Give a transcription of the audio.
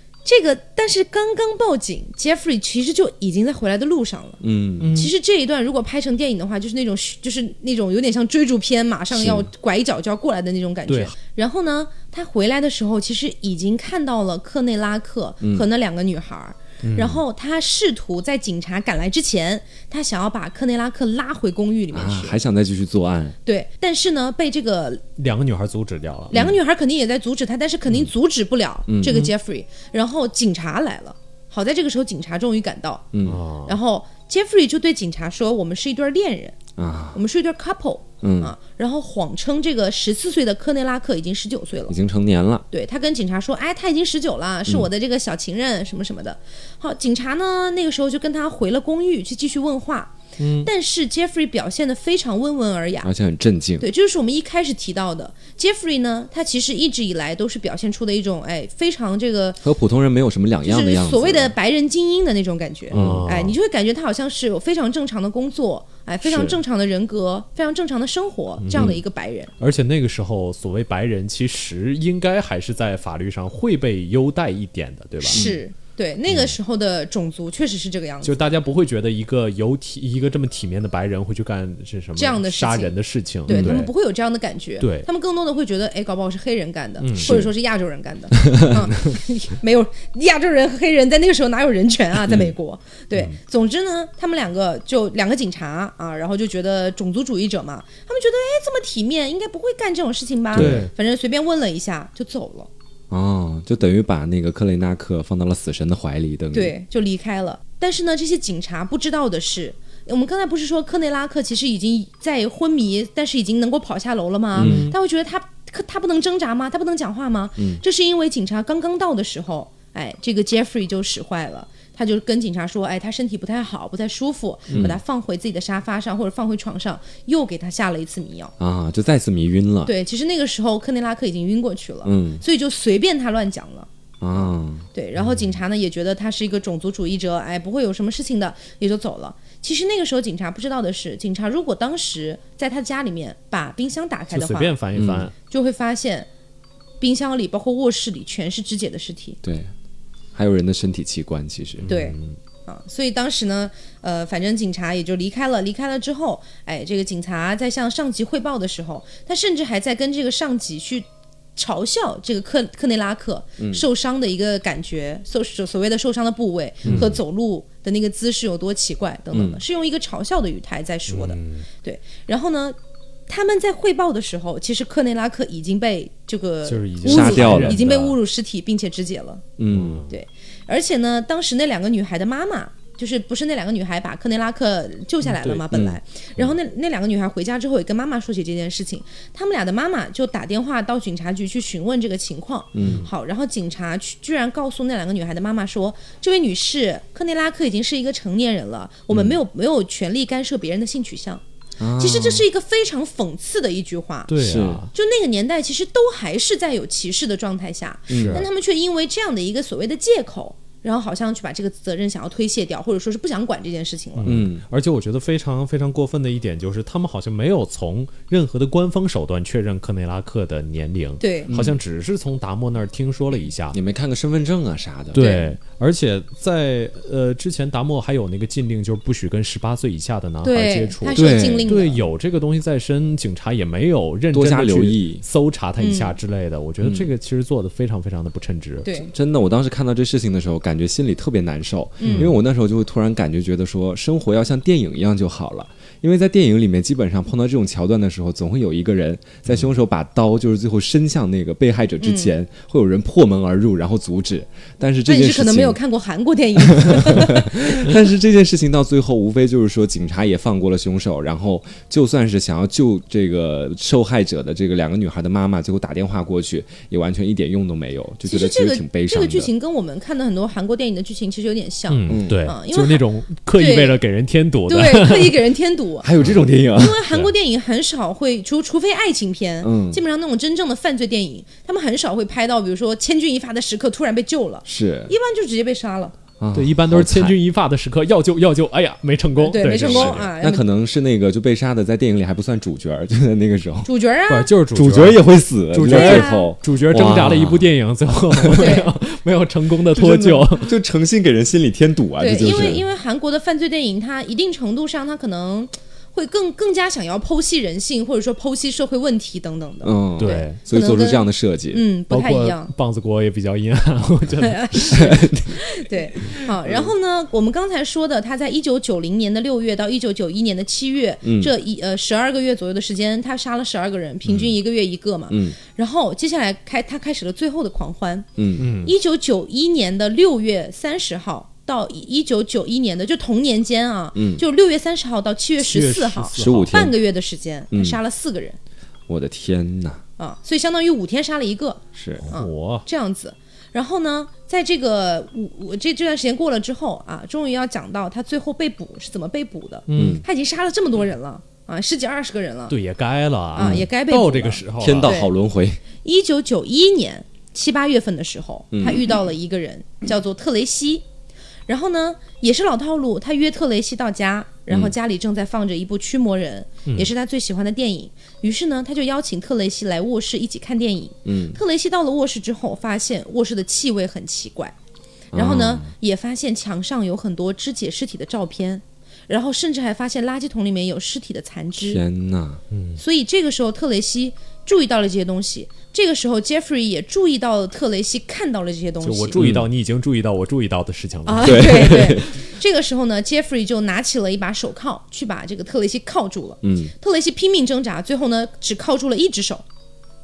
这个但是刚刚报警，Jeffrey 其实就已经在回来的路上了。嗯，其实这一段如果拍成电影的话，就是那种就是那种有点像追逐片，马上要拐一脚就要过来的那种感觉对。然后呢，他回来的时候，其实已经看到了克内拉克和那两个女孩儿。然后他试图在警察赶来之前，他想要把克内拉克拉回公寓里面啊，去。还想再继续作案，对，但是呢，被这个两个女孩阻止掉嗯了，两个女孩肯定也在阻止他，但是肯定阻止不了这个 Jeffrey、然后警察来了，好在这个时候警察终于赶到，啊，嗯然后 Jeffrey 就对警察说：“我们是一对恋人，啊，我们是一对 couple。”嗯啊，然后谎称这个十四岁的科内拉克已经十九岁了已。经成年了，对他跟警察说，哎，他已经十九了，嗯是我的这个小情人、什么什么的。好，警察呢那个时候就跟他回了公寓去继续问话。嗯，但是 Jeffrey 表现得非常温文尔雅，而且很镇静。对，这就是我们一开始提到的 Jeffrey 呢，他其实一直以来都是表现出的一种哎非常这个和普通人没有什么两就样的是样子。所谓的白人精英的那种感觉，嗯哎，你就会感觉他好像是有非常正常的工作，哎，非常是正常的人格，非常正常的生活这样的一个白人。而且那个时候，所谓白人其实应该还是在法律上会被优待一点的，对吧？是对那个时候的种族确实是这个样子就。大家不会觉得一个有体一个这么体面的白人会去干是什么这样的事情杀人的事情，对对他们不会有这样的感觉，对嗯他们更多的会觉得，哎，搞不好是黑人干的，或者说是亚洲人干的，嗯， 没有亚洲人和黑人在那个时候哪有人权啊，在嗯美国，对，总之呢，他们两个就两个警察啊，然后就觉得种族主义者嘛，他们觉得，哎，这么体面，应该不会干这种事情吧？对反正随便问了一下就走了，哦，就等于把那个克雷纳克放到了死神的怀里，等于对，就离开了。但是呢，这些警察不知道的是。我们刚才不是说科内拉克其实已经在昏迷，但是已经能够跑下楼了吗？他会觉得他可他不能挣扎吗？他不能讲话吗？这是因为警察刚刚到的时候，哎，这个 Jeffrey 就使坏了，他就跟警察说，哎，他身体不太好，不太舒服，把他放回自己的沙发上或者放回床上，又给他下了一次迷药。啊，就再次迷晕了。对，其实那个时候科内拉克已经晕过去了，嗯所以就随便他乱讲了。啊，对，然后警察呢也觉得他是一个种族主义者，哎，不会有什么事情的，也就走了。其实那个时候警察不知道的是，警察如果当时在他家里面把冰箱打开就的随话，便翻一翻。就会发现冰箱里包括卧室里全是肢解的尸体。对，还有人的身体器官，其实对。嗯啊，所以当时呢，呃，反正警察也就离开了。离开了之后，哎，这个警察在向上级汇报的时候，他甚至还在跟这个上级去嘲笑这个克克内拉克嗯受伤的一个感觉，受所所谓的受伤的部位嗯和走路的那个姿势有多奇怪等等的，是用一个嘲笑的语态在说的。嗯对，然后呢，他们在汇报的时候，其实克内拉克已经被这个就是已经侮辱杀掉了已经被侮辱尸体并且肢解了。嗯而且呢，当时那两个女孩的妈妈，就是不是那两个女孩把科内拉克救下来了嘛，嗯本来，然后那那两个女孩回家之后也跟妈妈说起这件事情，他们俩的妈妈就打电话到警察局去询问这个情况。嗯，好，然后警察去居然告诉那两个女孩的妈妈说，这位女士，科内拉克已经是一个成年人了，我们没有、没有权利干涉别人的性取向。啊，其实这是一个非常讽刺的一句话。对啊，就那个年代，其实都还是在有歧视的状态下，是但他们却因为这样的一个所谓的借口，然后好像去把这个责任想要推卸掉，或者说是不想管这件事情了。嗯而且我觉得非常非常过分的一点就是，他们好像没有从任何的官方手段确认科内拉克的年龄，对好像只是从达莫那儿听说了一下。也没看个身份证啊啥的。对，而且在呃之前，达莫还有那个禁令，就是不许跟十八岁以下的男孩接对，触他。是有对禁令对，的。有这个东西在身，警察也没有认真多加的嗯留意去搜查他一下之类的。我觉得这个其实做的非常非常的不称职。对，真的，我当时看到这事情的时候，感觉心里特别难受，嗯因为我那时候就会突然感觉觉得说，生活要像电影一样就好了。因为在电影里面，基本上碰到这种桥段的时候，总会有一个人在凶手把刀就是最后伸向那个被害者之前，会有人破门而入，然后阻止。但是那这嗯你件是事可能没有情，看过韩国电影， 但是这件事情到最后，无非就是说，警察也放过了凶手，然后就算是想要救这个受害者的这个两个女孩的妈妈，最后打电话过去，也完全一点用都没有，就觉得其实其这实个挺悲这伤个的。剧情跟我们看的很多韩国电影的剧情其实有点像，嗯，对嗯，因为就是那种刻意为了给人添堵的。对， 刻意给人添 堵。还有这种电影啊？因为韩国电影很少会，除除非爱情片，嗯基本上那种真正的犯罪电影，他们很少会拍到，比如说千钧一发的时刻突然被救了，是一般就直接被杀了，啊对，一般都是千好惨钧一发的时刻，要救要救，哎呀，没成功，对，没成功这种事情啊，要那么可能是那个就被杀的，在电影里还不算主角儿，就在那个时候，主角不啊是，就是主角角也会死，主就角在最啊后主角挣扎了一部电影，最后没有没有成功的这脱真臼。的 就诚心给人心里添堵啊！对，这就因为是因为韩国的犯罪电影，它一定程度上，它可能会更更加想要剖析人性，或者说剖析社会问题等等的。嗯，对，所以可能做出跟这样的设计，嗯，不包太一括样，棒子国也比较阴暗，我觉得对，好，然后呢，我们刚才说的，他在一九九零年的六月到一九九一年的七月，嗯这一呃十二个月左右的时间，他杀了十二个人，平均一个月一个嘛，嗯，然后接下来开他开始了最后的狂欢，嗯一九九一年的六月三十号，到一九九一年的就同年间啊，就六月三十号到七月十四号， 7月14号15天半个月的时间，他杀了四个人我的天哪，啊，所以相当于五天杀了一个是嗯我这样子。然后呢，在这个五我这这段时间过了之后啊，终于要讲到他最后被捕是怎么被捕的。嗯，他已经杀了这么多人了啊，十几二十个人了。对也该了啊也该被捕到了这个时候了天道对好轮回，一九九一年七八月份的时候，他遇到了一个人、叫做特雷西，然后呢，也是老套路，他约特雷西到家，然后家里正在放着一部《驱魔人》也是他最喜欢的电影，于是呢，他就邀请特雷西来卧室一起看电影。嗯，特雷西到了卧室之后，发现卧室的气味很奇怪，然后呢，也发现墙上有很多肢解尸体的照片。然后甚至还发现垃圾桶里面有尸体的残肢，天哪，嗯所以这个时候特雷西注意到了这些东西。这个时候，Jeffrey 也注意到了特雷西看到了这些东西。就我注意到你已经注意到我注意到的事情了啊，，对 对。这个时候呢，Jeffrey 就拿起了一把手铐，去把这个特雷西铐住了。嗯，特雷西拼命挣扎，最后呢只铐住了一只手。